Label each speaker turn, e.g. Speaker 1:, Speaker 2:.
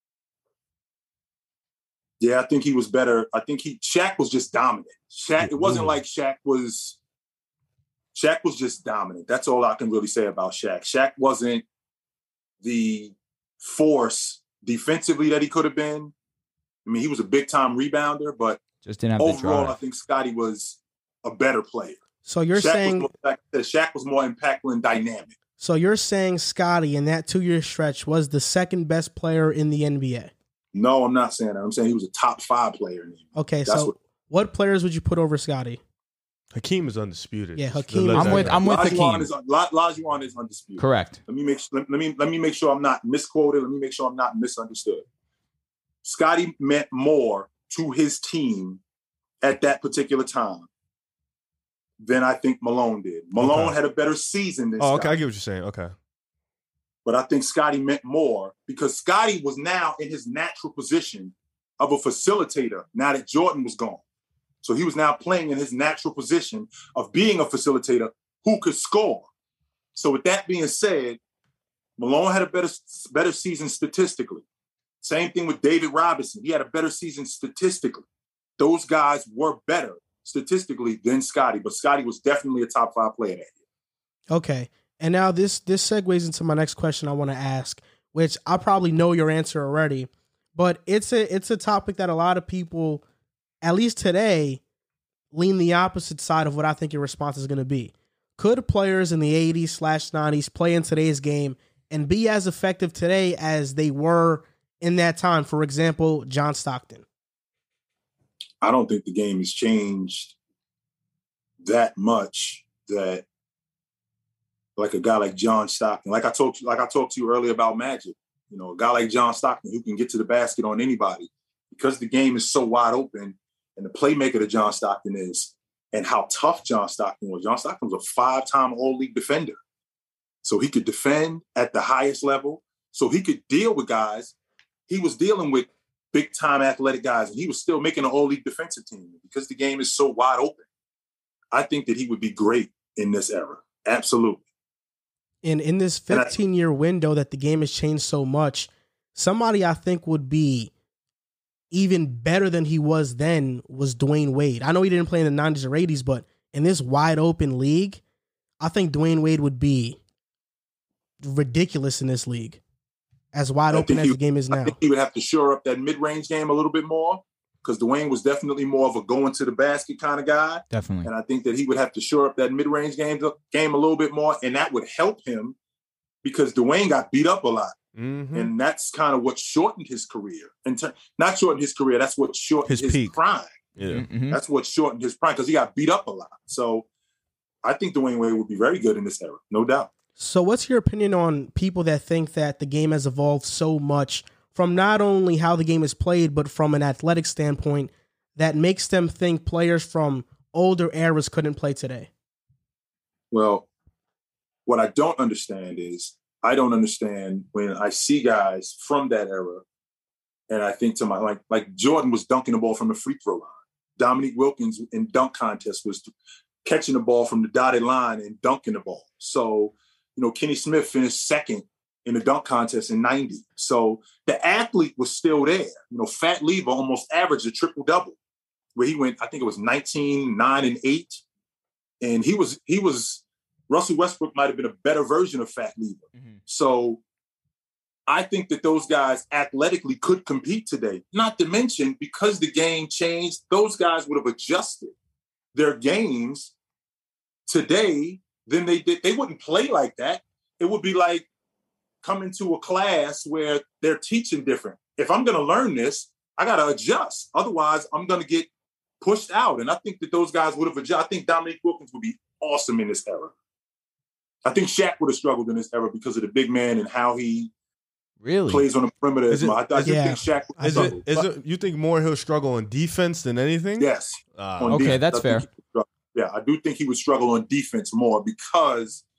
Speaker 1: Yeah, I think he was better. I think he Shaq was just dominant. Shaq, it wasn't like Shaq was Shaq was just dominant. That's all I can really say about Shaq. Shaq wasn't the force defensively that he could have been. I mean, he was a big time rebounder, but
Speaker 2: Just didn't have
Speaker 1: overall, I think Scottie was a better player.
Speaker 3: So you're
Speaker 1: Shaq
Speaker 3: saying
Speaker 1: was more, like uh, Shaq was more impactful and dynamic.
Speaker 3: so you're saying Scottie in that two year stretch was the second best player in the NBA.
Speaker 1: No, I'm not saying that. I'm saying he was a top five player in the NBA.
Speaker 3: Okay,
Speaker 1: That's
Speaker 3: so
Speaker 1: what-
Speaker 3: what players would you put over Scottie?
Speaker 4: Hakeem is undisputed.
Speaker 3: Yeah, Hakeem
Speaker 2: I'm
Speaker 4: that
Speaker 2: with- I'm with
Speaker 1: Olajuwon
Speaker 2: Hakeem.
Speaker 1: is La- Olajuwon is undisputed.
Speaker 2: Correct.
Speaker 1: Let me make let, let me let me make sure I'm not misquoted. Let me make sure I'm not misunderstood. Scottie meant more to his team at that particular time than I think Malone did. Malone
Speaker 4: Okay.
Speaker 1: had a better season than
Speaker 4: Oh, okay. I get what you're saying. Okay.
Speaker 1: but I think Scottie meant more because Scottie was now in his natural position of a facilitator now that Jordan was gone. So he was now playing in his natural position of being a facilitator who could score. So with that being said, Malone had a better better season statistically. Same thing with David Robinson. He had a better season statistically. Those guys were better. statistically than Scottie, but Scottie was definitely a top five player that year.
Speaker 3: Okay. And now this this segues into my next question I want to ask, which I probably know your answer already, but it's a it's a topic that a lot of people, at least today, lean the opposite side of what I think your response is going to be. Could players in the 80s slash 90s play in today's game and be as effective today as they were in that time? For example, John Stockton.
Speaker 1: I don't think the game has changed that much that like a guy like John Stockton, like I you, like I talked to you earlier about Magic, you know, a guy like John Stockton who can get to the basket on anybody because the game is so wide open and the playmaker that John Stockton is and how tough John Stockton was. John Stockton was a five-time all-league defender. So he could defend at the highest level. So he could deal with guys. He was dealing with big time athletic guys, and he was still making an all league defensive team because the game is so wide open. I think that he would be great in this era. Absolutely.
Speaker 3: And in this 15 year window that the game has changed so much, somebody I think would be even better than he was then was Dwyane Wade. I know he didn't play in the 90s or 80s, but in this wide open league, I think Dwyane Wade would be ridiculous in this league as wide I open as he, the game is now. I
Speaker 1: think he would have to shore up that mid range game a little bit more because Dwyane was definitely more of a going to the basket kind of guy.
Speaker 2: Definitely.
Speaker 1: And I think that he would have to shore up that mid range game, game a little bit more. And that would help him because Dwyane got beat up a lot. Mm-hmm. And that's kind of what shortened his career. And ter- not shortened his career, that's what shortened his, his prime.
Speaker 4: Yeah. Mm-hmm.
Speaker 1: That's what shortened his prime because he got beat up a lot. So I think Dwyane Wade would be very good in this era, no doubt.
Speaker 3: So, what's your opinion on people that think that the game has evolved so much from not only how the game is played, but from an athletic standpoint that makes them think players from older eras couldn't play today?
Speaker 1: Well, what I don't understand is I don't understand when I see guys from that era, and I think to my like like Jordan was dunking the ball from the free throw line. Dominique Wilkins in dunk contest was catching the ball from the dotted line and dunking the ball. So you know, Kenny Smith finished second in the dunk contest in 90. So the athlete was still there. You know, Fat Lever almost averaged a triple double where he went, I think it was 19, 9, and 8. And he was, he was, Russell Westbrook might have been a better version of Fat Lever. Mm-hmm. So I think that those guys athletically could compete today. Not to mention, because the game changed, those guys would have adjusted their games today then they did they wouldn't play like that. It would be like coming to a class where they're teaching different. If I'm gonna learn this, I gotta adjust. Otherwise, I'm gonna get pushed out. And I think that those guys would have adjusted. I think Dominique Wilkins would be awesome in this era. I think Shaq would have struggled in this era because of the big man and how he
Speaker 2: really
Speaker 1: plays on the perimeter. Is it, I, I
Speaker 3: yeah.
Speaker 1: think Shaq would
Speaker 4: is struggle. It, is it, you think more he'll struggle on defense than anything?
Speaker 1: Yes.
Speaker 2: Uh, okay, defense. that's fair
Speaker 1: yeah, I do think he would struggle on defense more because